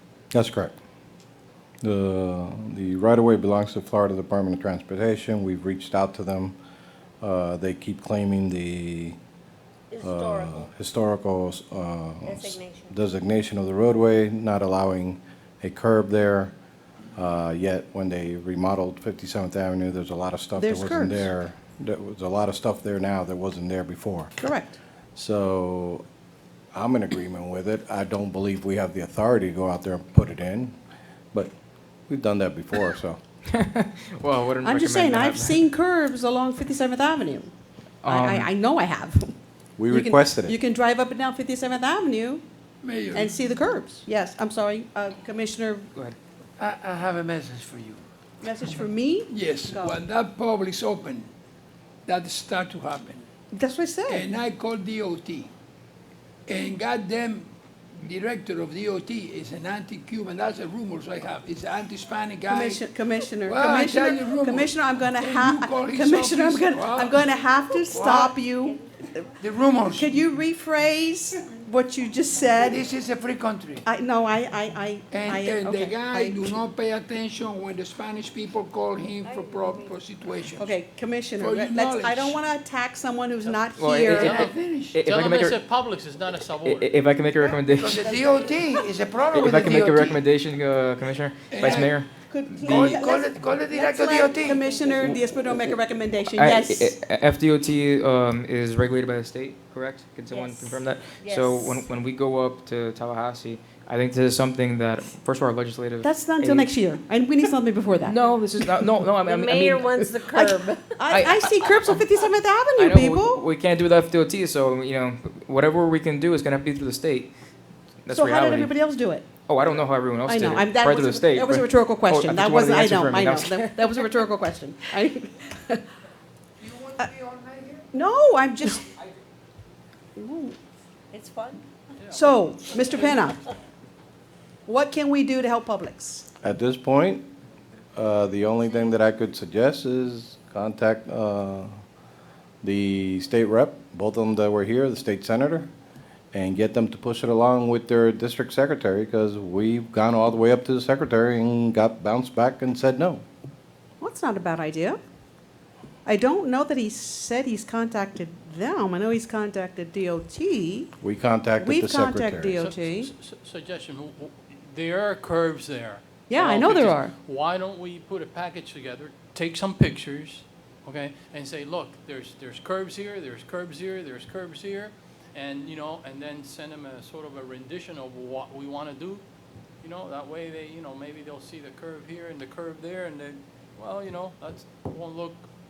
That's correct. The, the right-of-way belongs to Florida Department of Transportation. We've reached out to them. Uh, They keep claiming the uh, Historical. historical uh, Designation. designation of the roadway, not allowing a curb there. Uh, Yet, when they remodeled 57th Avenue, there's a lot of stuff that There's wasn't curbs. there. There was a lot of stuff there now that wasn't there before. Correct. So I'm in agreement with it. I don't believe we have the authority to go out there and put it in, but we've done that before, so. Well, I wouldn't I'm just saying, recommend I've that. seen curbs along 57th Avenue. I, I, Um, I know I have. We You can- requested You it. can drive up and down 57th Avenue Mayor, and see the curbs. Yes, I'm sorry, uh, Commissioner, Go ahead. I, I have a message for you. message for me? Yes, Go. when that pub is open, that start to happen. That's what I said. And I call DOT. And goddamn director of DOT is an anti-Cuban, that's the rumors I have, it's anti-Spanish guy. Commissioner, Commissioner, Well, I tell you Commissioner, rumor. Commissioner, I'm gonna Can have, you call his Commissioner, I'm office? gonna, I'm Well- gonna have to stop you. The rumors, Could you rephrase what you just said? this is a free country. I, no, I, I, I, I, And, and the okay, I- guy do not pay attention when the Spanish people call him for pro, for situations. Okay, Commissioner, For your let's, I don't knowledge. wanna attack someone who's not Well, it- it- here. I finished. If I Tell can them make I a, said Publix is not a i- subway. if I can make a Because recommendation, the DOT is a problem with if I the can make a DOT. recommendation, uh, Commissioner, Vice Yeah. Mayor. Could- The- Call, let- call let's- the, call the Let's director let DOT. Commissioner Diaz-Padrón make a recommendation, I- yes. I- I- FDOT um, is regulated by the state, correct? Can someone Yes. confirm that? So Yes. when, when we go up to Tallahassee, I think this is something that, first of all, our legislative. That's not until aid- next year, and we need something before that. Mm. No, this is not, no, no, I mean. I The mean- mayor wants the curb. I, I- I see curbs on 57th I Avenue, know, we- people. We can't do the FDOT, so, you know, whatever we can do is gonna be through the state. That's So how did reality. everybody else do it? Oh, I don't know how everyone else I did it. know, I'm, that Probably through the was, a- state, Oh, that was a but- rhetorical I question, thought that you wanted was, the I answer know, from me. I No, know, I'm just that that was a rhetorical question. I- You want to be all night here? No, I'm just, It's fun. so, Mr. Penna, what can we do to help Publix? At this point, uh, the only thing that I could suggest is contact uh, the state rep, both of them that were here, the state senator, and get them to push it along with their district secretary, because we've gone all the way up to the secretary and got bounced back and said no. Well, that's not a bad idea. I don't know that he said he's contacted them, I know he's contacted DOT. We contacted the We've secretary. contacted DOT. Su- su- su- Suggestion, w- w- there are curves there. Yeah, I Well, know there because are. Why don't we put a package together, take some pictures, okay, and say, look, there's, there's curves here, there's curves here, there's curves here, and, you know, and then send them a sort of a rendition of what we want to do, you know, that way they, you know, maybe they'll see the curve here and the curve there, and then, well, you know, that's, won't look